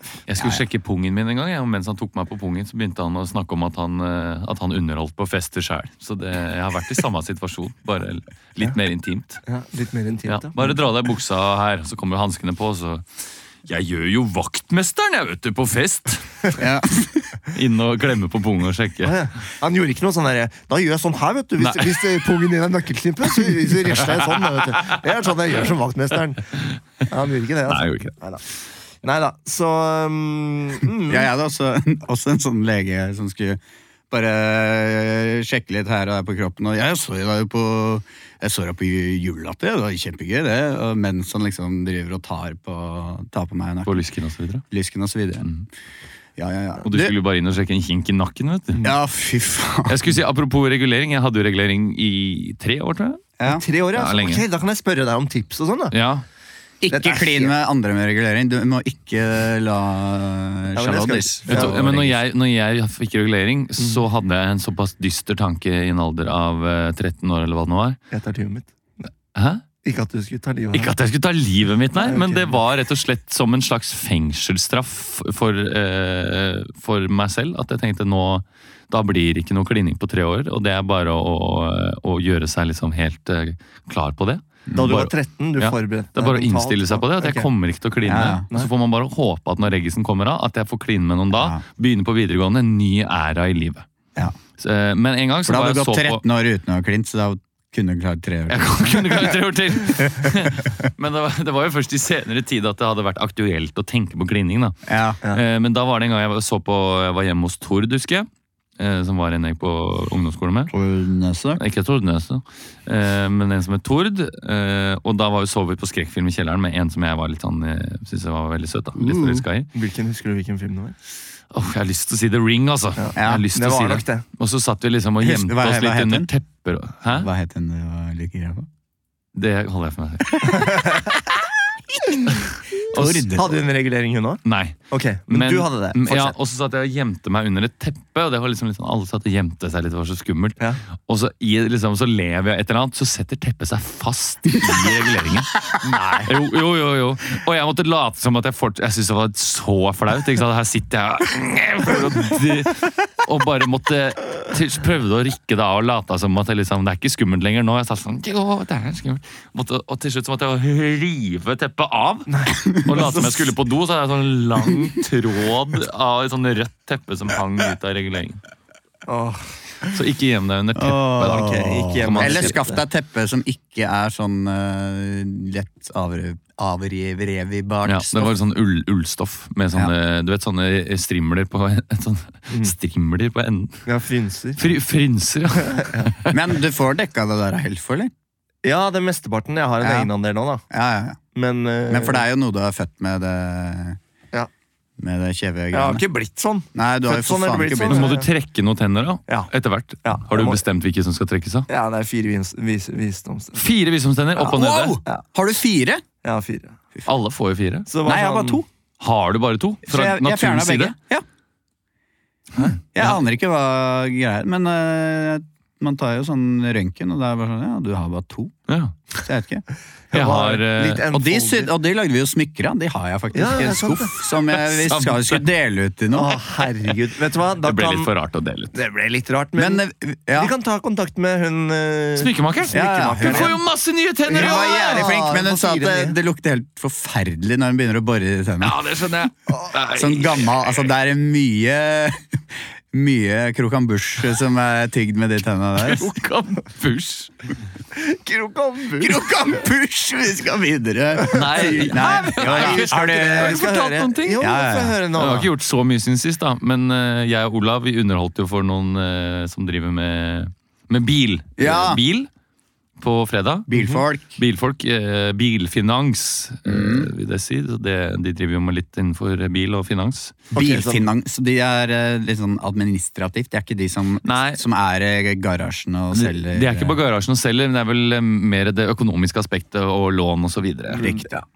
Jeg skulle sjekke pungen min en gang, jeg, og mens han tok meg på pungen, så begynte han å snakke om at han, eh, at han underholdt på fester sjøl. Så det, jeg har vært i samme situasjon, bare l- litt mer intimt. ja, Litt mer Ja, intimt, ja. bare dra deg buksa her, så kommer jo hanskene på, så Jeg gjør jo vaktmesteren, jeg, vet du, på fest! Ja. Inne og klemme på pungen og sjekke. Ja. Han gjorde ikke noe sånn derre Da gjør jeg sånn her, vet du. Hvis, Nei. hvis eh, pungen din er nøkkelknippet, så, så risler jeg sånn. da, Vet du. Det er sånn jeg gjør som vaktmesteren. Ja, han gjorde ikke det. Nei, Altså. jeg gjorde ikke det. Neida. Neida, Så um, mm, Ja, jeg hadde også, også en sånn lege som skulle bare øh, sjekke litt her og der på kroppen. Og jeg så deg jo på Jeg så deg på julelatter, det var kjempegøy, det. Og mens han liksom driver og tar på, tar på meg På lysken og så videre. narkolysken og så videre. Ja, ja, ja. Og du skulle jo bare inn og sjekke en kink i nakken, vet du. Ja, fy faen. Jeg skulle si, Apropos regulering, jeg hadde jo regulering i tre år, tror jeg. Ja. Tre år, ja. Ja, Så, lenge. ok, da kan jeg spørre deg om tips og sånn, da. Ja, Ikke Dette er klin helt- med andre med regulering. Du må ikke la det skal Charlottes vi. Vet du, Ja, ja, men når jeg, når jeg fikk regulering, så hadde jeg en såpass dyster tanke i en alder av eh, 13 år, eller hva det nå var. Jeg tar livet mitt. Hæ? Ikke at du skulle ta livet av Ikke at jeg skulle ta livet mitt, nei, Nei, ok. men det var rett og slett som en slags fengselsstraff for, eh, for meg selv. At jeg tenkte nå, da blir det ikke noe klining på tre år, og det er bare å, å, å gjøre seg liksom helt eh, klar på det. Da du var Bare- 13, du Ja, forberedte Det er bare å deg mentalt, innstille seg på det, at jeg ok. kommer ikke til å kline. Ja, Og så får man bare håpe at når reggisen kommer av, at jeg får kline med noen da. Ja. Begynne på videregående, en ny æra i livet. Ja. Så, eh, men en gang så For da var hadde jeg du så gått på 13 år uten å ha klint, så da kunne du klart tre år. Jeg kan- kunne klart tre år til! Men det var, det var jo først i senere tid at det hadde vært aktuelt å tenke på klining. da. Ja. Ja. Eh, Men da var det en gang jeg så på, jeg var hjemme hos Tord, husker jeg. eh, som var en jeg gikk på ungdomsskolen med. Tornese. Ikke Tordnes, da. Eh, men en som het Tord. Eh, og da var vi sovet på skrekkfilm i kjelleren med en som jeg var litt sånn, eh, synes jeg var veldig søt. da. Litt forelska i. Hvilken, husker du hvilken film det var? Åh, jeg har lyst til å si The Ring, altså. jeg har lyst til det å si var det. nok det. Og så satt vi liksom og Husker- gjemte hva- oss hva litt het under den? tepper. og- Hæ? Hva het den du var like greia på? Det holder jeg for meg selv. Og s- Tord. Hadde du en regulering, hun òg? Nei. Ok, men, du hadde det. Mm, Ja, Fortsett. og så satt jeg og gjemte meg under et teppe, og det var liksom litt sånn, alle satt og gjemte seg litt, det var så skummelt. Ja. Og så, i, liksom, så lever jeg et eller annet, så setter teppet seg fast i reguleringen. Nei. Jo, jo, jo, jo. Og jeg måtte late som at jeg fort... Jeg synes det var så flaut, ikke sant? Her sitter jeg for å dø, og bare måtte... til- Prøvde å rykke det av og late som at jeg liksom, det er ikke skummelt lenger nå. Jeg satt sånn, jo, det er skummelt. Måtte, og til slutt så måtte jeg rive teppet av. Og late som jeg skulle på do, så hadde jeg sånn lang tråd av et sånn rødt teppe som hang ut av reguleringen. Åh, Så ikke gjem deg under teppet. ok, ikke Kan hjemme. man Eller si- skaff deg teppe som ikke er sånn eh, lett avre- avrevibart Ja, det stoff. var sånn ull, ullstoff med sånne, du vet, sånne strimler på, en- sånn, strimler på enden. ja, frynser. Fry, frynser, ja. Men du får dekka det der av Helfo, eller? Ja, det er mesteparten. Jeg har en Ja. egenandel nå, da. Ja, ja, ja. Men, eh, Men for det er jo noe du er født med det Ja. Med det jeg har kjevegreiene. ikke blitt sånn. Nei, du har jo født for sånn, faen eller ikke blitt Men blitt så må du trekke noen tenner da, Ja. etter hvert. Ja, Har du jeg må- bestemt hvilke som skal trekkes av? Ja, det er fire vis, vis, visdomstenner. Fire visdomstenner, opp og nede. Wow! Har du fire? Ja, fire. Alle får jo fire. Så det var Nei, jeg har sånn- bare to. Har du bare to? Så Fra jeg, jeg fjerna naturens begge. side? Ja. Jeg aner ikke hva greia er, men eh, man tar jo sånn røntgen, og det er bare sånn Ja, du har bare to. Ja. Så jeg vet ikke. Jeg var har... eh, litt en- Og de, sy- og de lagde vi jo smykker av. De har jeg faktisk Ja, i det er en sant, skuff som jeg vi Sant. skal, skulle dele ut til Å, noen. herregud. Vet du hva? Da Det ble kan- litt for rart å dele ut. Det ble litt rart, men, Men eh, ja. vi kan ta kontakt med hun eh, Smykkemaker? Ja, ja. Du får jo masse nye tenner! Hun Ja, var ja. jævlig flink, men Ja, hun sa at fire det, nye. det lukter helt forferdelig når hun begynner å bore i tennene. Ja, det skjønner jeg. Nei. Sånn gammel, altså Det er mye Mye krokambusj som er tygd med de tennene der. Krokambush. Krokambu. Krokambusj! Vi skal videre. Nei. Nei. Jo, Nei, har Har du du fortalt noen ting? Jo, Ja, ja, vi ja. får høre nå. Jeg har da. ikke gjort så mye siden sist, da. men eh, jeg og Olav vi underholdt jo for noen eh, som driver med, med bil. Ja. Eh, Bil på fredag. Bilfolk. Bilfolk. eh, bilfinans, eh, Mm. vil jeg si. Så det, de driver jo med litt innenfor bil og finans. Bilfinans. De er eh, litt sånn administrativt. Det er ikke de som, Nei. som er eh, garasjen og Det selger eh, de er ikke på garasjen og selger, men det er vel eh, mer det økonomiske aspektet og lån osv. Riktig, ja.